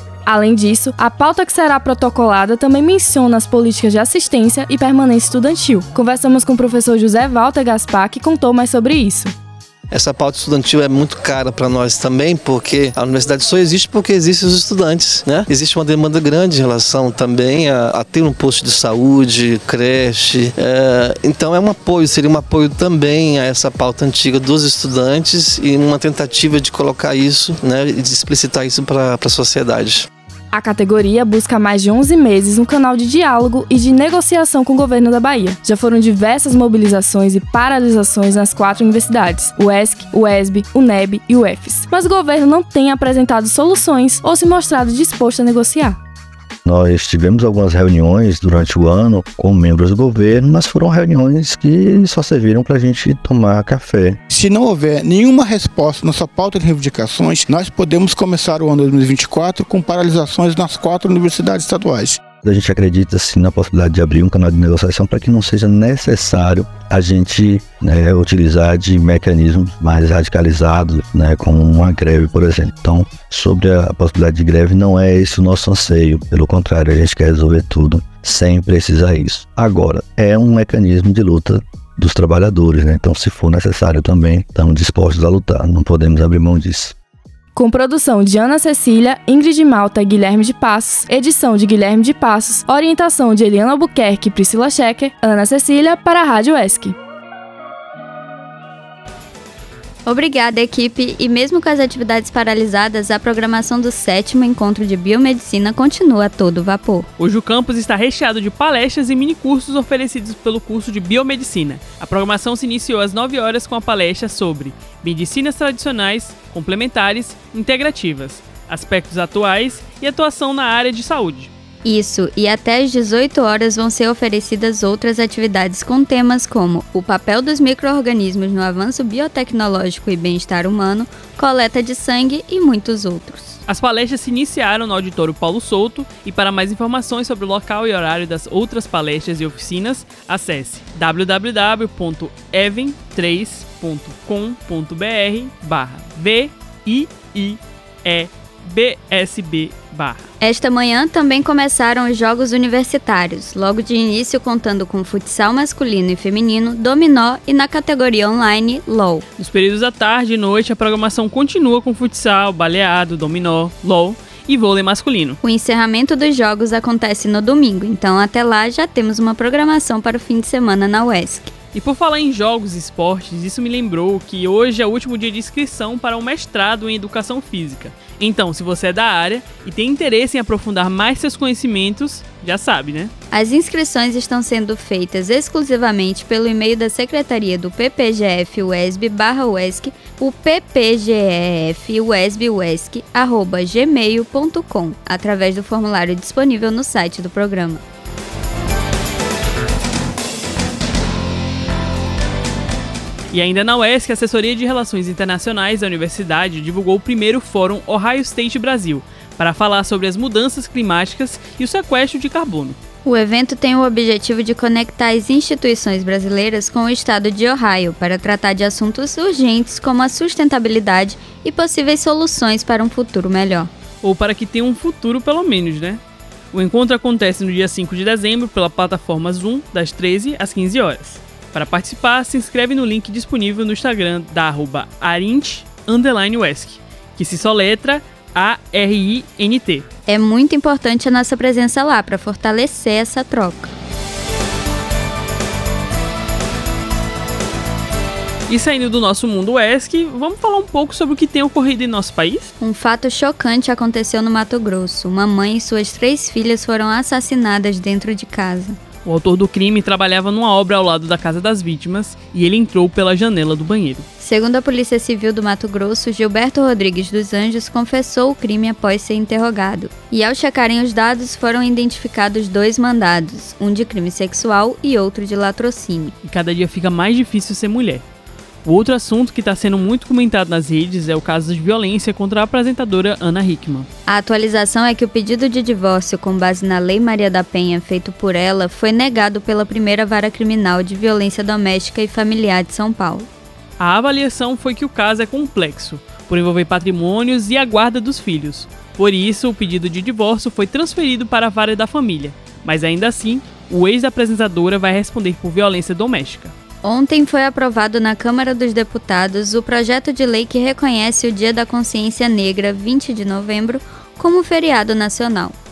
Além disso, a pauta que será protocolada também menciona as políticas de assistência e permanência estudantil. Conversamos com o professor José Walter Gaspar, que contou mais sobre isso. Essa pauta estudantil é muito cara para nós também, porque a universidade só existe porque existem os estudantes, né? Existe uma demanda grande em relação também a, a ter um posto de saúde, creche. É, então é um apoio, seria um apoio também a essa pauta antiga dos estudantes e uma tentativa de colocar isso, né, e de explicitar isso para a sociedade. A categoria busca mais de 11 meses um canal de diálogo e de negociação com o governo da Bahia. Já foram diversas mobilizações e paralisações nas quatro universidades, o ESC, o ESB, o NEB e o EFES. Mas o governo não tem apresentado soluções ou se mostrado disposto a negociar. Nós tivemos algumas reuniões durante o ano com membros do governo, mas foram reuniões que só serviram para a gente tomar café. Se não houver nenhuma resposta nossa pauta de reivindicações, nós podemos começar o ano 2024 com paralisações nas quatro universidades estaduais. A gente acredita sim na possibilidade de abrir um canal de negociação para que não seja necessário a gente né, utilizar de mecanismos mais radicalizados, né, como uma greve, por exemplo. Então, sobre a possibilidade de greve, não é esse o nosso anseio. Pelo contrário, a gente quer resolver tudo sem precisar isso. Agora, é um mecanismo de luta dos trabalhadores, né? Então, se for necessário também, estamos dispostos a lutar. Não podemos abrir mão disso com produção de Ana Cecília, Ingrid Malta e Guilherme de Passos, edição de Guilherme de Passos, orientação de Eliana Albuquerque e Priscila Schecker, Ana Cecília para a Rádio ESC. Obrigada, equipe. E mesmo com as atividades paralisadas, a programação do sétimo encontro de biomedicina continua a todo vapor. Hoje o campus está recheado de palestras e minicursos oferecidos pelo curso de biomedicina. A programação se iniciou às 9 horas com a palestra sobre medicinas tradicionais, complementares, integrativas, aspectos atuais e atuação na área de saúde. Isso, e até às 18 horas vão ser oferecidas outras atividades com temas como o papel dos micro-organismos no avanço biotecnológico e bem-estar humano, coleta de sangue e muitos outros. As palestras se iniciaram no auditório Paulo Souto e para mais informações sobre o local e horário das outras palestras e oficinas, acesse www.even3.com.br barra VIIEBSB barra. Esta manhã também começaram os Jogos Universitários, logo de início contando com futsal masculino e feminino, dominó e na categoria online LOL. Nos períodos da tarde e noite, a programação continua com futsal, baleado, dominó, LOL e vôlei masculino. O encerramento dos jogos acontece no domingo, então até lá já temos uma programação para o fim de semana na UESC. E por falar em jogos e esportes, isso me lembrou que hoje é o último dia de inscrição para um mestrado em educação física. Então, se você é da área e tem interesse em aprofundar mais seus conhecimentos, já sabe, né? As inscrições estão sendo feitas exclusivamente pelo e-mail da Secretaria do PPGF UESB barra UESC, o UESC, arroba gmail.com, através do formulário disponível no site do programa. E ainda na UESC, a Assessoria de Relações Internacionais da Universidade divulgou o primeiro Fórum Ohio State Brasil, para falar sobre as mudanças climáticas e o sequestro de carbono. O evento tem o objetivo de conectar as instituições brasileiras com o estado de Ohio para tratar de assuntos urgentes como a sustentabilidade e possíveis soluções para um futuro melhor. Ou para que tenha um futuro, pelo menos, né? O encontro acontece no dia 5 de dezembro pela plataforma Zoom, das 13 às 15 horas. Para participar, se inscreve no link disponível no Instagram da arroba arint, que se soletra A-R-I-N-T. É muito importante a nossa presença lá para fortalecer essa troca. E saindo do nosso mundo ESC, vamos falar um pouco sobre o que tem ocorrido em nosso país? Um fato chocante aconteceu no Mato Grosso. Uma mãe e suas três filhas foram assassinadas dentro de casa. O autor do crime trabalhava numa obra ao lado da casa das vítimas e ele entrou pela janela do banheiro. Segundo a Polícia Civil do Mato Grosso, Gilberto Rodrigues dos Anjos confessou o crime após ser interrogado. E ao checarem os dados, foram identificados dois mandados, um de crime sexual e outro de latrocínio. E cada dia fica mais difícil ser mulher. O outro assunto que está sendo muito comentado nas redes é o caso de violência contra a apresentadora Ana Hickman. A atualização é que o pedido de divórcio com base na Lei Maria da Penha feito por ela foi negado pela primeira vara criminal de violência doméstica e familiar de São Paulo. A avaliação foi que o caso é complexo, por envolver patrimônios e a guarda dos filhos. Por isso, o pedido de divórcio foi transferido para a vara da família, mas ainda assim, o ex-apresentadora vai responder por violência doméstica. Ontem foi aprovado na Câmara dos Deputados o projeto de lei que reconhece o Dia da Consciência Negra, 20 de novembro, como feriado nacional.